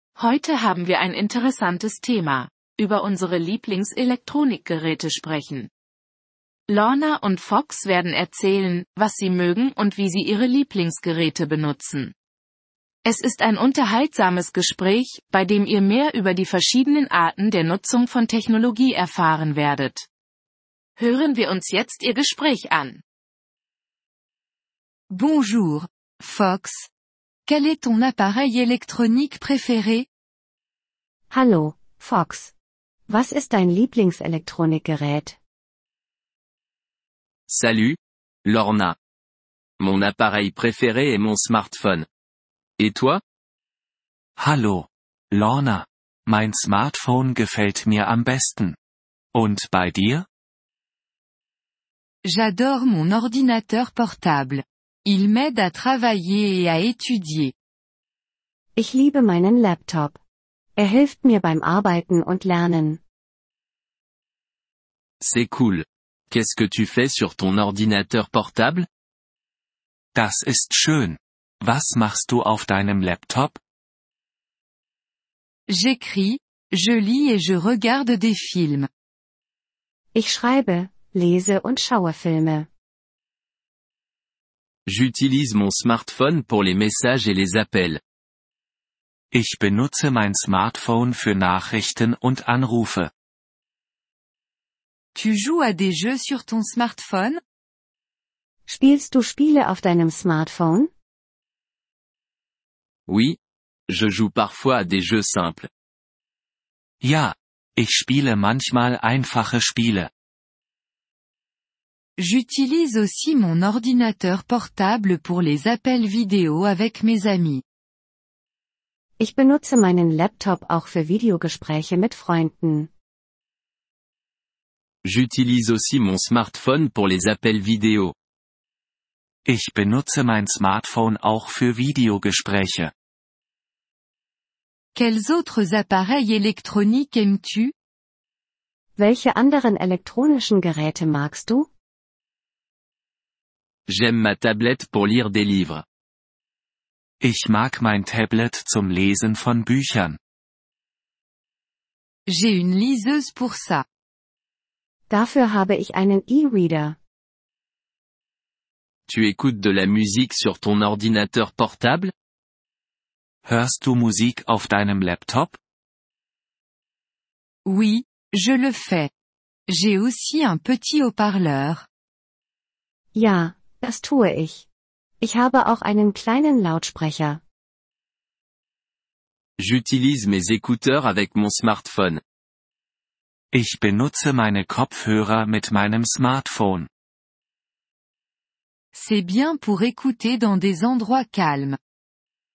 Heute haben wir ein interessantes Thema. Über unsere Lieblingselektronikgeräte sprechen. Lorna und Fox werden erzählen, was sie mögen und wie sie ihre Lieblingsgeräte benutzen. Es ist ein unterhaltsames Gespräch, bei dem ihr mehr über die verschiedenen Arten der Nutzung von Technologie erfahren werdet. Hören wir uns jetzt ihr Gespräch an. Bonjour, Fox. Quel est ton appareil électronique préféré Hallo, Fox. Was ist dein Lieblingselektronikgerät? Salut, Lorna. Mon appareil préféré est mon smartphone. Et toi Hallo, Lorna. Mein Smartphone gefällt mir am besten. Und bei dir? J'adore mon ordinateur portable. Il m'aide à travailler et à étudier. Ich liebe meinen Laptop. Er hilft mir beim Arbeiten und Lernen. C'est cool. Qu'est-ce que tu fais sur ton ordinateur portable Das ist schön. Was machst du auf deinem Laptop? J'écris, je lis et je regarde des films. Ich schreibe, lese und schaue Filme. J'utilise mon smartphone pour les messages et les appels. Ich benutze mein Smartphone für Nachrichten und Anrufe. Tu joues à des jeux sur ton smartphone Spielst du Spiele auf deinem Smartphone? Oui. Je joue parfois à des jeux simples. Ja, ich spiele manchmal einfache Spiele. J'utilise aussi mon ordinateur portable pour les appels vidéo avec mes amis. Ich benutze meinen Laptop auch für Videogespräche mit Freunden. J'utilise aussi mon smartphone pour les appels vidéo. Ich benutze mein Smartphone auch für Videogespräche. Quels autres appareils électroniques aimes-tu Welche anderen elektronischen Geräte magst du? J'aime ma tablette pour lire des livres. Ich mag mein Tablet zum Lesen von Büchern. J'ai une liseuse pour ça. Dafür habe ich einen E-Reader. Tu écoutes de la musique sur ton ordinateur portable Hörst du Musik auf deinem Laptop? Oui, je le fais. J'ai aussi un petit haut-parleur. Ja, das tue ich. Ich habe auch einen kleinen Lautsprecher. J'utilise mes écouteurs avec mon smartphone. Ich benutze meine Kopfhörer mit meinem Smartphone. C'est bien pour écouter dans des endroits calmes.